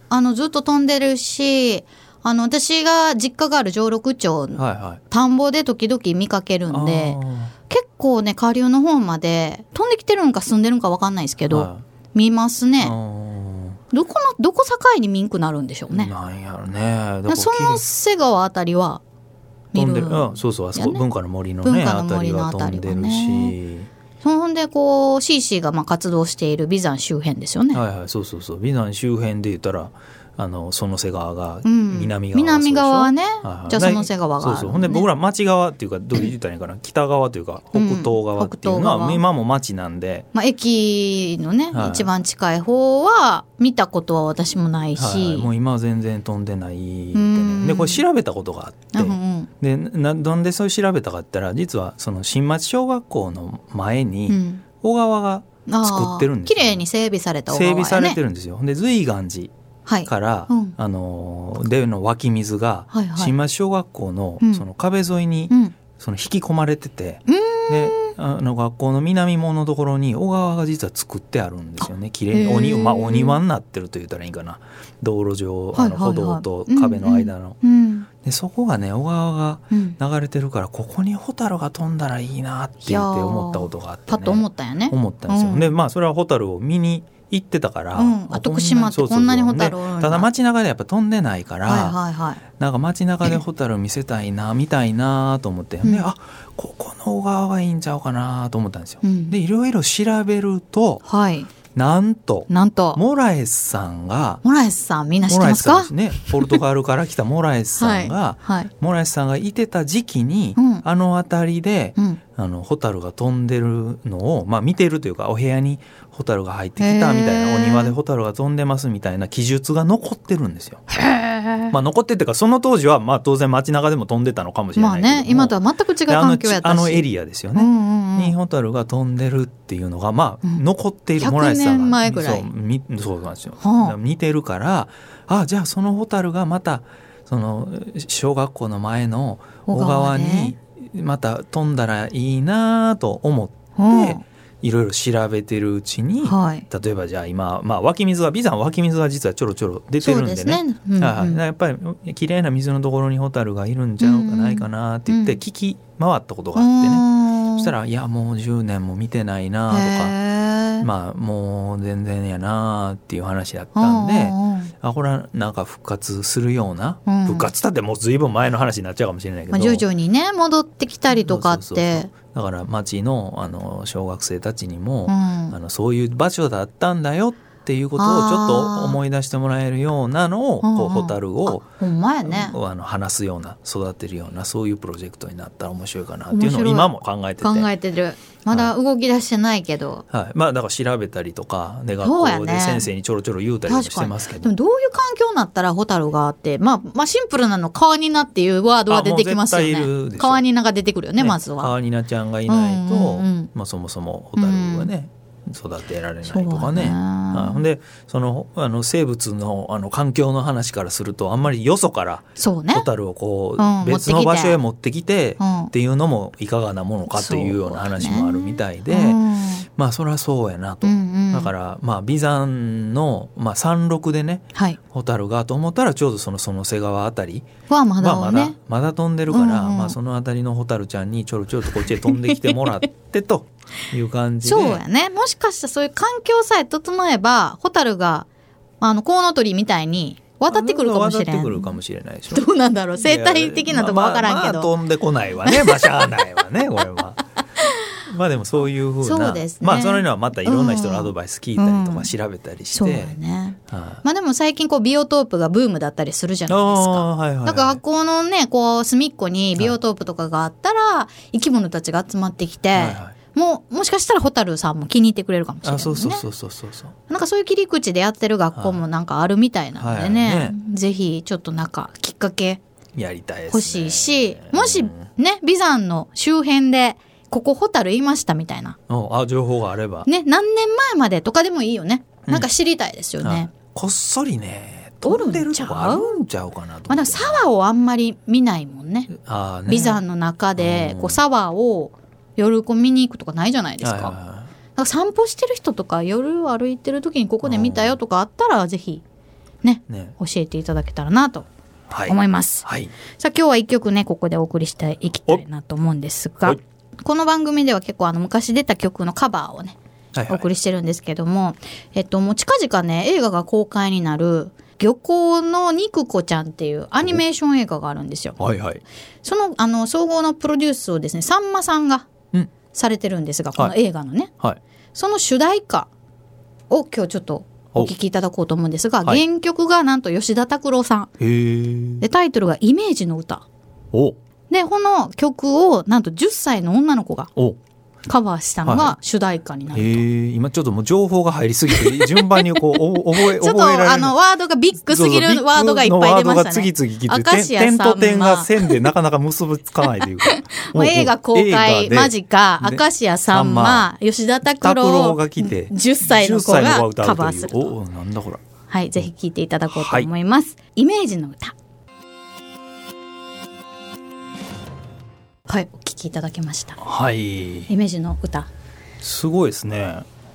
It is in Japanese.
あのずっと飛んでるしあの私が実家がある上六町はいはい田んぼで時々見かけるんであー結構ね下流の方まで飛んできてるんか住んでるんか分かんないですけど、は見ますいあねーどこのどこ境にミンクなるんでしょうねなんやろねだからその瀬川あたりは見飛るんでるあそうそうあそこ、やね文化の森のね文化の森のああたたりりはが飛ねんでるし、そんでこうシーシーがまあ活動している眉山周辺ですよね、はいはいそうそうそう美南周辺で言ったらあのその瀬川がうん南側がそうでしょ、南側はね、はいはいじゃあその瀬川がある、そね、うそうほんで僕ら町側っていうかどう言ったらいいんかな北側というか北東側っていうのうん北東は側今も町なんで、まあ、駅のね、はい一番近い方は見たことは私もないし、はいはいもう今は全然飛んでないってうんねでこれ調べたことがあって、うんうんでななんでそれ調べたかって言ったら実はその新町小学校の前うにん小川があー作ってるんです綺よ麗に整備された小川整やね備されてるんですよ、で瑞岩寺はいから、うんあのーでの湧き水がはいはい新町小学校のうんその壁沿いにうんその引き込まれてて、であの学校の南門のところに小川が実は作ってあるんですよね綺麗におに、へーまあ、お庭になってると言ったらいいかな道路上はあいのは歩いはい道と壁の間の、うんでそこがね小川がうん流れてるからここに蛍が飛んだらいいなってい言やっーて思ったことがあって、ね、パッと思ったんやね思ったんですよ、うんでまあそれは蛍を見に行ってたから、うんああ徳島ってそうそうそうこんなに蛍おるんだでただ街中でやっぱ飛んでないから、はいはいはいなんか街中で蛍見せたいな見たいなと思って、うんであここの小川がいいんちゃうかなと思ったんですよ。うんでいろいろ調べるとはいなんとなんとモラエスさんがモラエスさんみんな知っモてラエまスすさんかですねポルトガルから来たモラエスさんが、 はい、はいモラエスさんがいてた時期に、うんあの辺りでう、ん、あの蛍が飛んでるのを、まあ、見てるというかお部屋に蛍が入ってきたみたいなへーお庭で蛍が飛んでますみたいな記述が残ってるんですよ。へえまあ、残ってっていうかその当時はまあ当然街中でも飛んでたのかもしれまなあいけどもね今とは全く違うであの環ち境やったしあのエリアですようね。んうんうんに蛍が飛んでるっていうのがまあうん残っている、 100モラエスさんが年前ぐらいそうみそうなんですよ、はあだから似てるからあじゃあその蛍がまたその小学校の前の小川にまた飛んだらいいなと思ってうんいろいろ調べてるうちに、はい例えばじゃあ今、まあ、湧き水が美山湧き水が実はちょろちょろ出てそるうんでですねね。うんうんはいやっぱり綺麗な水のところにホタルがいるんちゃうかないかなって言ってうん聞き回ったことがあってね、うんそしたら「いやもう10年も見てないな」とかへ「えまあもう全然やな」っていう話だったんでう。んうんうんあこれはなんか復活するような、うん復活だってもう随分前の話になっちゃうかもしれないけど、まあ、徐々にね戻ってきたりとかっそうそうそうてそうだから町のあの小学生たちにも、うんあのそういう場所だったんだよっていうことをちょっと思い出してもらえるようなのをうんうんこう蛍をあほんまやねあの話すような育てるようなそういうプロジェクトになったら面白いかなっていうのを面白い今も考えてて。考えてるまだ動き出してないけど、はい、まあだから調べたりとかで学そうやね校で先生にちょろちょろ言うたりも確してかにますけでどもどういう環境になったら蛍があって、まあ、まあシンプルなの川になっていうワードは出てきますよあもう絶対いるねでしょ川になが出てくるよねまずは川になちゃんがいないと、うんうんうんまあ、そもそも蛍はね、育てられないとそかうだねねはいほんでそのあの生物のあの環境の話からするとあんまりよそからそうねホタルをこう、うん別持ってきのて場所へ持ってきて、うんっていうのもいかがなものかというような話もあるみたいで、うんまあそりゃそうやなと、うんうんだからまあ眉山の、まあ、山麓でねはいホタルがと思ったらちょうどそのその瀬川あたりはまだまあはまね、だまだ飛んでるから、うんうんまあ、そのあたりのホタルちゃんにちょろちょろとこっちへ飛んできてもらってと いう感じでそうやねもしかしたらそういう環境さえ整えば蛍があのコウノトリみたいに渡ってくるかもし渡れってんくどるかもしれないでしょうなんだろう生態的なとこわからんけど、まあまあ飛んでこないわねまあしゃあないわ ねこれは。まあでもそういうふうなそうですねまあそれにはまたいろんな人のアドバイス聞いたりとうんか調べたりして、そうやねはいまあでも最近こうビオトープがブームだったりするじゃあないですかあはいはい、はい、だから学校のねこう隅っこにビオトープとかがあったら生き物たちが集まってきて、はいはもうもしかしたら蛍さんも気に入ってくれるかもしれない、あね、そうそうそうそうそうそうなんかそういう切り口でやってる学校もなんかあるみたいなんではいはねいねぜひちょっとなんかきっかけやりたいです、ね、欲しいし、もしうんね眉山の周辺でここホタルいましたみたいなおあ情報があれば、ね何年前までとかでもいいよねうんなんか知りたいですよはいね、こっそりねお飛るんんちゃでるとうこあるんちゃうかなとまあ思でもって沢をあんまり見ないもんねあーね眉山の中でうんこう沢を夜こう見に行くとかないじゃないですはいはいかはいなんか散歩してる人とか夜歩いてる時にここで見たよとかあったらぜひねね教えていただけたらなとはい思います、はいさあ今日は一曲ねここでお送りしていきたいなと思うんですがはいこの番組では結構あの昔出た曲のカバーをねはいはいお送りしてるんですけども、えっともう近々ね映画が公開になる漁港の肉子ちゃんっていうアニメーション映画があるんですよ。はいはいそのあの総合のプロデュースをですねさんまさんがうんされてるんですが、このはい映画のねはいその主題歌を今日ちょっとお聞きいただこうと思うんですが、はい原曲がなんと吉田拓郎さんへえでタイトルが「イメージの歌お」でこの曲をなんと10歳の女の子がおカバーしたのがは主題歌になる、えー、今ちょっともう情報が入りすぎて 順番にこうお覚えちょっ覚えられなといあのワードがビッグすぎそうそるうワードがいっぱい出ましたビねッグのワードが次々明来て石家点点さんまと点が線でなかなか結びつかないというか もう映画公開間ジ近で明石家さんま吉田拓拓郎郎が来て10歳の子がカバーす10歳のる子が歌うというおおなんだこれはいぜひ聴いていただこうと思います、イメージの歌はいお聞きいただきましたはいイメージの歌すごいですね